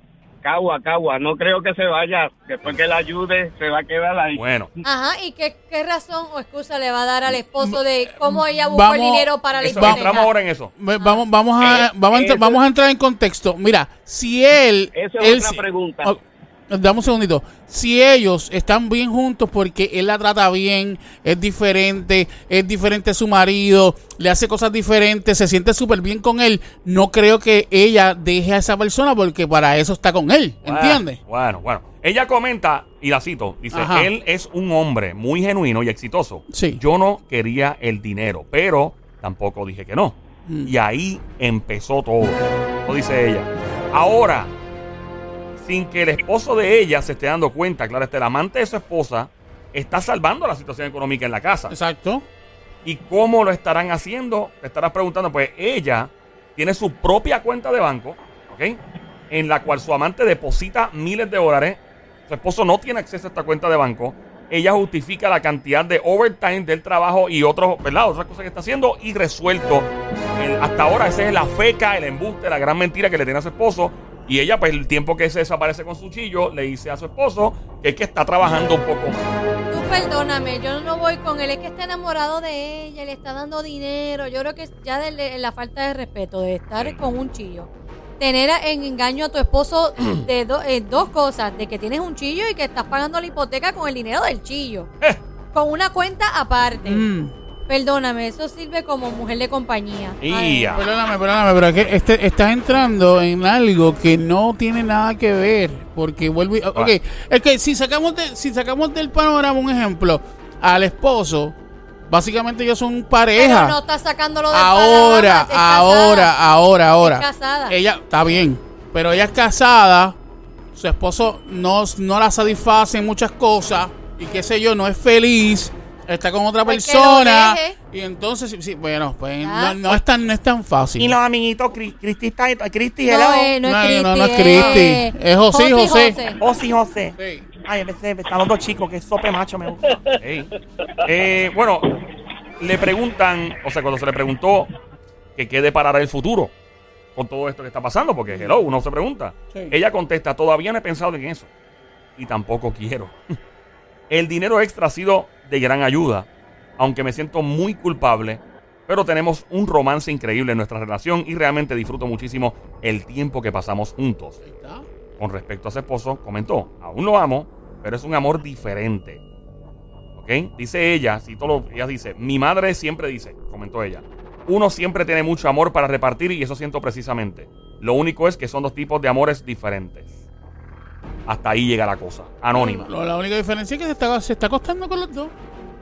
Cagua, cagua. No creo que se vaya. Después que la ayude, se va a quedar ahí. Bueno. Ajá, ¿y qué, qué razón o excusa le va a dar al esposo de cómo ella buscó el Vamos- dinero para la Eso, hipoteca? entramos ahora en eso. Ve- Vamos, vamos, a, Eh, vamos, a entrar, eso- vamos a entrar en contexto. Mira, si él... Eso es él otra si- pregunta. Oh, Dame un segundito. Si ellos están bien juntos porque él la trata bien, es diferente, es diferente a su marido, le hace cosas diferentes, se siente súper bien con él, no creo que ella deje a esa persona porque para eso está con él, ¿entiendes? Bueno, bueno. Ella comenta, y la cito, dice, Ajá. él es un hombre muy genuino y exitoso. Sí. Yo no quería el dinero, pero tampoco dije que no. Mm. Y ahí empezó todo. Lo dice ella. Ahora, sin que el esposo de ella se esté dando cuenta, claro, este, el amante de su esposa está salvando la situación económica en la casa. Exacto. ¿Y cómo lo estarán haciendo? Te estarás preguntando, pues ella tiene su propia cuenta de banco, ¿ok? En la cual su amante deposita miles de dólares. Su esposo no tiene acceso a esta cuenta de banco. Ella justifica la cantidad de overtime del trabajo y otros, ¿verdad? Otras cosas que está haciendo y resuelto. El- hasta ahora esa es la feca, el embuste, la gran mentira que le tiene a su esposo. Y ella, pues el tiempo que se desaparece con su chillo, le dice a su esposo que es que está trabajando un poco más. Tú perdóname, yo no voy con él, es que está enamorado de ella, le está dando dinero. Yo creo que ya de le- la falta de respeto, de estar con un chillo. Tener a- en engaño a tu esposo de do- eh, dos cosas, de que tienes un chillo y que estás pagando la hipoteca con el dinero del chillo. Con una cuenta aparte. Eh. Mm. Perdóname, eso sirve como mujer de compañía. Y ya. Perdóname, perdóname, pero es que este, estás entrando en algo que no tiene nada que ver. Porque vuelvo y. Ok, es que si sacamos, de- si sacamos del panorama un ejemplo al esposo, básicamente ellos son pareja. Pero no está sacándolo de ahora, ahora, ahora, ahora. Es casada. Ella está bien, pero ella es casada. Su esposo no, no la satisface en muchas cosas y qué sé yo, no es feliz. Está con otra Pues que lo persona deje. y entonces, sí, sí, bueno, pues Ah. no, no es tan, no es tan fácil. Y los amiguitos, Cri- Cristi está... Cristi, No, hello. eh, no, No, es Cristi. no, no es eh, Cristi. Es José, José. Oh, sí, José. Sí. Ay, a veces están los dos chicos, que sope macho me gusta. Ey. Eh, bueno, le preguntan, o sea, cuando se le preguntó que qué deparará el futuro con todo esto que está pasando, porque hello, uno se pregunta. Sí. Ella contesta, todavía no he pensado en eso y tampoco quiero. El dinero extra ha sido de gran ayuda, aunque me siento muy culpable, pero tenemos un romance increíble en nuestra relación y realmente disfruto muchísimo el tiempo que pasamos juntos Ahí está. con respecto a su esposo, comentó, aún lo amo, pero es un amor diferente. ¿Ok? Dice ella, cito lo, ella dice, mi madre siempre dice, comentó ella, uno siempre tiene mucho amor para repartir y eso siento precisamente. Lo único es que son dos tipos de amores diferentes. Hasta ahí llega la cosa. Anónima. Lo- la única diferencia es que se está, se está acostando con los dos.